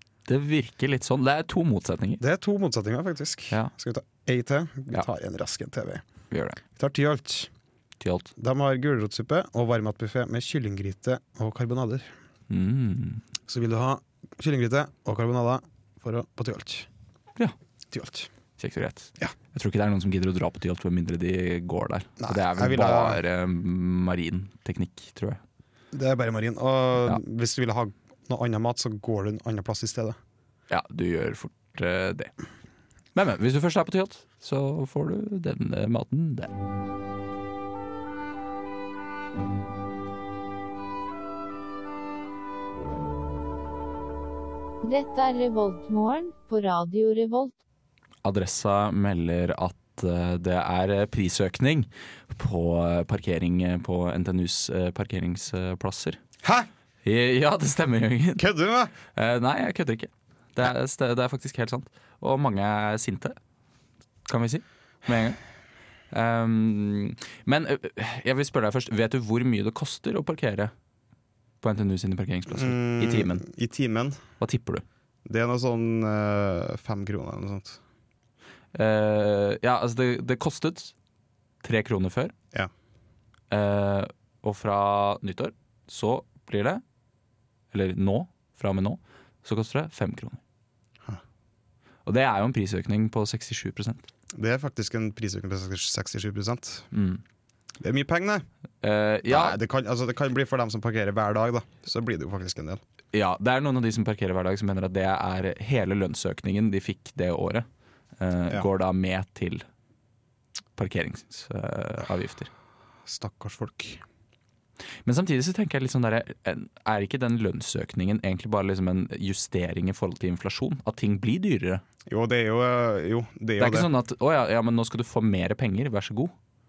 Det virker litt sånn. Det er to motsetninger. Det er to motsetninger, faktisk. Ja. Skal vi ta ei til? Vi Ja. tar en rask en TV. Vi gjør det. Vi tar Tyholt. Til alt. De har gulrotsuppe og varmmatbuffé med kyllinggryte og karbonader. Mm. Så vil du ha kyllinggryte og karbonader for å, på Tyholt. Ja. Tyholt. Kjekt og greit. Ja. Jeg tror ikke det er noen som gidder å dra på Tyholt, med mindre de går der. Nei, Så det er jeg vel ville- bare mm, marin teknikk, tror jeg. Det er bare marin. Og Ja. hvis du vil ha noe annen mat, så går du en annen plass i stedet. Ja, du gjør fort eh, det. Men, men, hvis du først er på Tyholt, så får du den eh, maten der. Dette er Revoltmorgen på Radio Revolt. Adressa melder at eh, det er eh, prisøkning på eh, parkering eh, på NTNUs eh, parkeringsplasser. Hæ?! Ja, det stemmer, Jørgen. Kødder du med meg?! Eh, Nei, jeg kødder ikke. Det er, st- det er faktisk helt sant. Og mange er sinte, kan vi si. Med en gang. Ehm, men ø, ø, jeg vil spørre deg først, vet du hvor mye det koster å parkere på NTNU sine parkeringsplasser i Mm. timen? I timen. Hva tipper du? Det er noe sånn eh, fem kroner eller noe sånt. Eh, ja, altså det, det kostet tre kroner før. Ja. Eh, og fra nyttår så blir det, eller nå, fra og med nå, så koster det fem kroner. Hæ. Og det er jo en prisøkning på 67 Det er faktisk en prisøkning på 67 mm. Det er mye penger, det. Eh, ja, Nei, det, kan, altså, det kan bli for dem som parkerer hver dag, da. Så blir det jo faktisk en del. ja, det er noen av de som parkerer hver dag som mener at det er hele lønnsøkningen de fikk det året, eh, Ja. går da med til parkeringsavgifter. Stakkars folk. Men samtidig så tenker jeg litt sånn der, er ikke den lønnsøkningen egentlig bare liksom en justering i forhold til inflasjon? At ting blir dyrere? Jo, det er jo eh, Jo, Det det er jo er det. ikke sånn at å ja, ja, men nå skal du få mer penger, vær så god.